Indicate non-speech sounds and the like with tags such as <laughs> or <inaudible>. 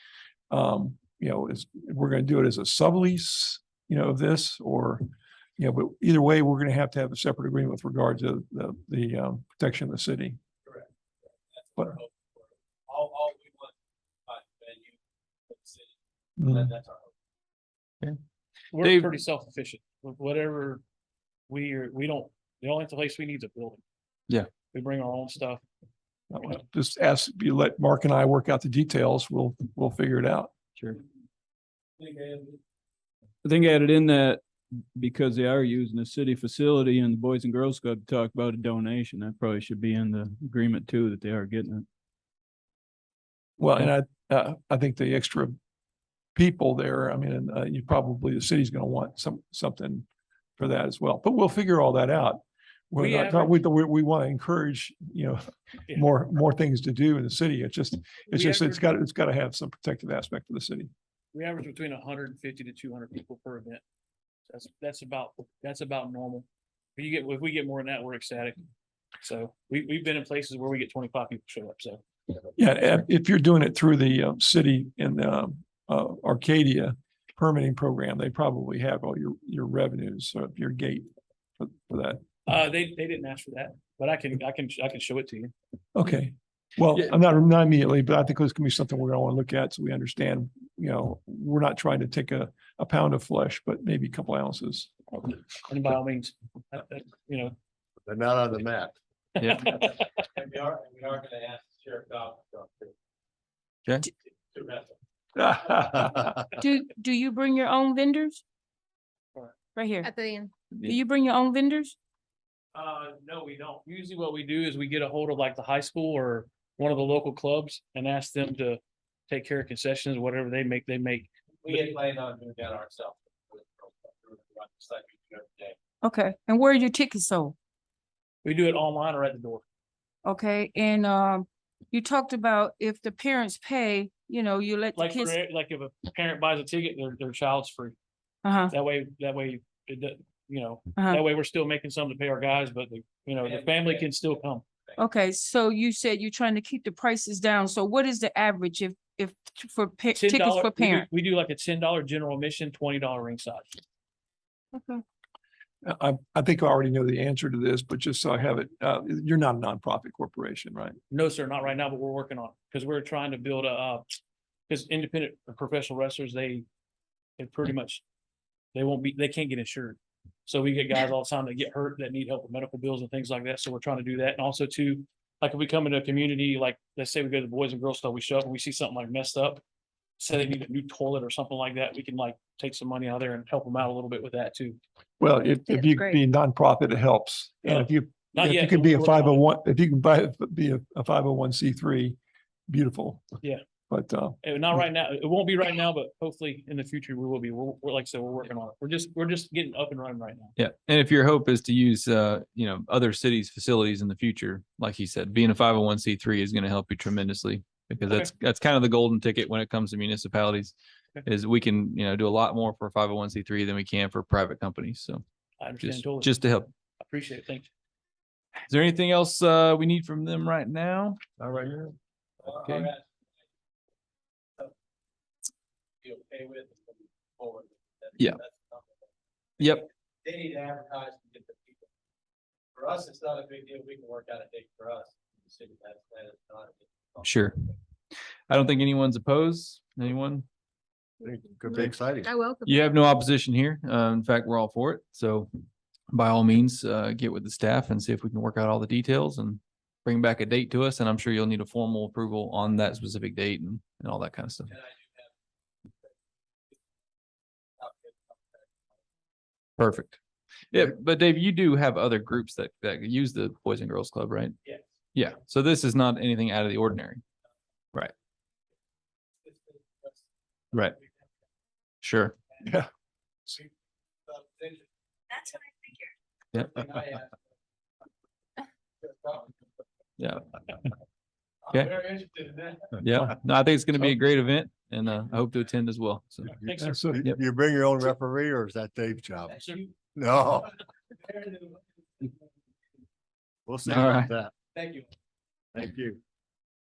um, you know, it's, we're gonna do it as a sublease, you know, of this or, you know, but either way, we're gonna have to have a separate agreement with regard to the, the, um, protection of the city. That's what we're But- hoping for. All, all we want, but venue, for the city, Mm. that- that's our hope. We're Dave- pretty self-efficient, Wh- whatever, we are, we don't, the only place we need is a building. Yeah. We bring our own stuff, That was- Just ask, you let Mark and I work out the details. We'll, we'll figure it out. Sure. Big and- I think I added in that because they are using a city facility and the Boys and Girls Club talked about a donation, that probably should be in the agreement too, that they are getting it. Well, and I, uh, I think the extra people there, I mean, uh, you probably, the city's gonna want some, something for that as well, but we'll figure all that out. We're We not- not, we, we, we want to encourage, you know, Yeah. more, more things to do in the city. It's just, it's We just, it's average- got, it's got to have some protective aspect of the city. we average between hundred and fifty to two hundred people per event. That's, that's about, that's about normal. If you get, if we get more than that, we're ecstatic. So we, we've been in places where we get twenty-five people show up, so. Yeah, and if you're doing it through the um, city and um, uh, Arcadia permitting program, they probably have all your, your revenues, uh, your gate for for that. Uh, they, they didn't ask for that, but I can, I can, I can show it to you. Okay, well, Yeah. I'm not, not immediately, but I think this can be something we're gonna want to look at, so we understand, you know, we're not trying to take a, a pound of flesh, but maybe a couple <laughs> ounces. And by all means, uh, uh, you know. They're not on the map. And we are, and we are gonna ask the Sheriff Dobbs. to come too. Okay. To- To rest. <laughs> Do, do you bring your own vendors? Or- Right here. At the end. Do you bring your own vendors? <laughs> Uh, no, we don't. Usually what we do is we get a hold of like the high school or one of the local clubs and ask them to take care of concessions, whatever they make, they make. We had planned on doing that ourselves. We're gonna run just like we do every day. Okay, and where are your tickets sold? We do it online or at the door. Okay, and, um, you talked about if the parents pay, you know, you let the Like, for kids, e- like if a parent buys a ticket, their, their child's free. uh-huh, That way, that way, it, do- you know, uh-huh. that way we're still making some to pay our guys, but the, you know, the family can still come. Okay, so you said you're trying to keep the prices down. So what is the average if, if, t- for pa- $10 tickets we for do- parent? We do like a ten dollar general admission, twenty dollar ringside. Okay. I, I think I already know the answer to this, but just so I have it, uh, you're not a nonprofit corporation, right? No, sir, not right now, but we're working on it, because we're trying to build a, uh, because independent professional wrestlers, they, they pretty much, they won't be, they can't get insured. So we get guys all the time that get hurt, that need help with medical bills and things like that, so we're trying to do that, and also too, like if we come into a community, like, let's say we go to the Boys and Girls Club, we show up and we see something like messed up, say they need a new toilet or something like that, we can like take some money out of there and help them out a little bit with that too. Well, if, if That's you great. be nonprofit, it helps. And Yeah. if you, Not if you yet, could but be a we're working on it. five oh one, if you can buy, be a, a five oh one C three, beautiful. Yeah. But, uh, Uh, Not right now. It won't be right now, but hopefully in the future we will be. We're, we're like I said, we're working on it. We're just, we're just getting up and running right now. Yeah, and if your hope is to use, uh, you know, other cities' facilities in the future, like he said, being a five hundred one C three is going to help you tremendously because Okay. that's that's kind of the golden ticket when it comes to municipalities. Okay. Is we can you know do a lot more for five hundred one C three than we can for private companies. So I understand just totally. just to help. I Appreciate it. Thank you. Is there anything else uh, we need from them right now? All right here. All Okay. right. So, You okay with it moving forward? That- Yeah. that's not- Yep. They need to advertise and get the people. For us, it's not a big deal. We can work out a date for us. The city has that, it's not a big deal. Sure. I don't think anyone's opposed. Anyone? Could be exciting. I welcome. You have no opposition here. Uh, in fact, we're all for it. So by all means, uh, get with the staff and see if we can work out all the details and bring back a date to us. And I'm sure you'll need a formal approval on that specific date and, and all that kind of stuff. And I do have. Perfect. Yeah, but Dave, you do have other groups that, that use the Boys and Girls Club, right? Yes. Yeah. So this is not anything out of the ordinary. It's been- that's- Right. we've had Sure. some things That's what I figured. Yep. that I asked. Yeah. Okay. I'm very interested in that. Yeah. Oh. No, I think it's going to be a great event and, uh, I hope to attend as well. So. Thanks, sir. that's a- You Yep. you bring your own referee or is that Dave's job? That's you. <laughs> No, we'll see All about right. that. Thank you. Thank you.